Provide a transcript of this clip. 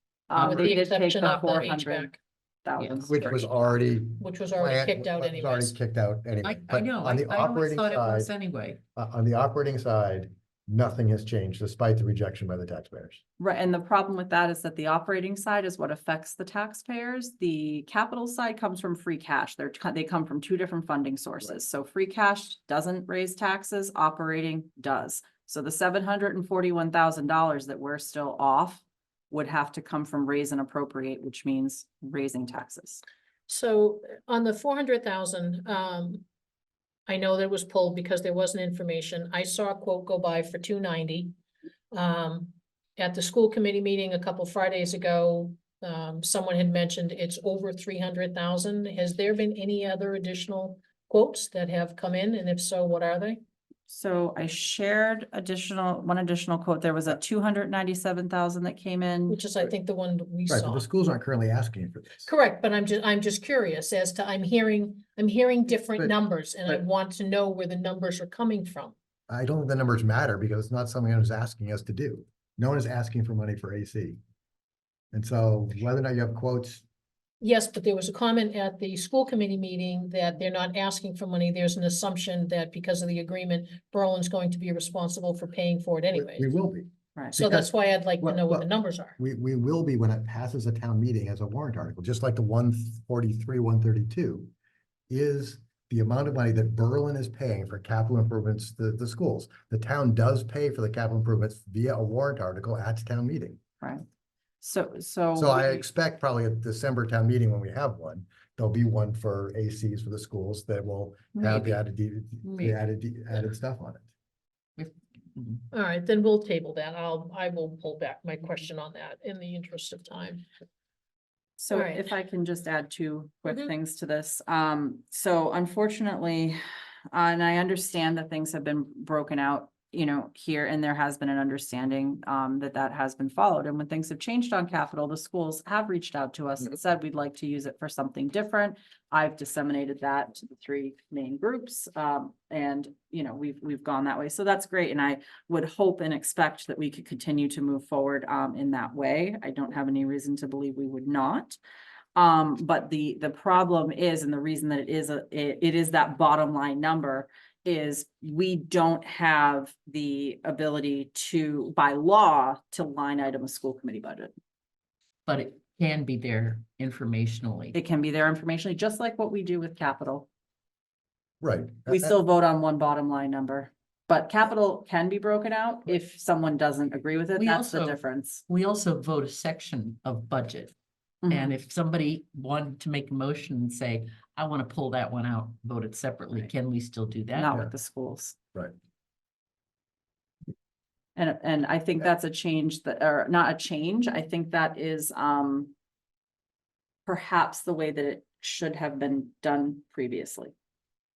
Uh, Um, with they the did take exception the of the 400,000 HVAC, which was already. which was already planned- kicked out was already anyways. Kicked out anyway. I, I But know, I On the I always operating thought it side, was anyway. uh, on the operating side, nothing has changed despite the rejection by the taxpayers. Right, and the problem with that is that the operating side is what affects the taxpayers. The capital side comes from free cash. They're, co- they come from two different funding sources. So free cash doesn't raise taxes, operating does. So the seven hundred and forty-one thousand dollars that we're still off would have to come from raise and appropriate, which means raising taxes. So uh, on the four hundred thousand, um, I know that it was pulled because there wasn't information. I saw a quote go by for two ninety. Um, at the school committee meeting a couple Fridays ago, um, someone had mentioned it's over three hundred thousand. Has there been any other additional quotes that have come in? And if so, what are they? So I shared additional, one additional quote. There was a two hundred ninety-seven thousand that came in. Which is, I think, the one that we Right, but saw. the schools aren't currently asking for this. Correct, but I'm just, I'm just curious as to, I'm hearing, I'm hearing different But- numbers and I but- want to know where the numbers are coming from. I don't think the numbers matter because it's not something anyone's asking us to do. No one is asking for money for AC. And so whether or not you have quotes, Yes, but there was a comment at the school committee meeting that they're not asking for money. There's an assumption that because of the agreement, Berlin's going to be responsible for paying for it we- anyway. we will be. Right. So that's why I'd like to well, know what the well, numbers are. We, we will be when it passes a town meeting as a warrant article, just like the one forty-three, one thirty-two is the amount of money that Berlin is paying for capital improvements to the schools. The town does pay for the capital improvements via a warrant article at town meeting. So, so. So I we- expect probably at December town meeting when we have one, there'll be one for ACs for the schools that will have the Maybe. added, de- Maybe. the added, de- added stuff on it. Mhm. All right, then we'll table that. I'll, I will pull back my question on that in the interest of time. So All right. if I can just add two quick Mhm. things to this, um, so unfortunately, uh, and I understand that things have been broken out, you know, here and there has been an understanding, um, that that has been followed. And when things have changed on capital, the schools have reached out to us and said, we'd like to use it for something different. I've disseminated that to the three main groups, um, and, you know, we've, we've gone that way. So that's great. And I would hope and expect that we could continue to move forward um in that way. I don't have any reason to believe we would not. Um, but the the problem is, and the reason that it is a, it- it is that bottom line number is we don't have the ability to, by law, to line item a school committee budget. but it can be there informationally. It can be there informationally, just like what we do with capital. Right. We A- a- still vote on one bottom line number, but capital can be broken out if someone doesn't agree with it. We That's the also- difference. We also vote a section of budget, Mhm. and if somebody wanted to make a motion and say, I want to pull that one out, vote it separately, Right. can we still do that? not Yeah. with the schools. Right. And, and I think that's a change that, or not a change, I think that is, um, perhaps the way that it should have been done previously.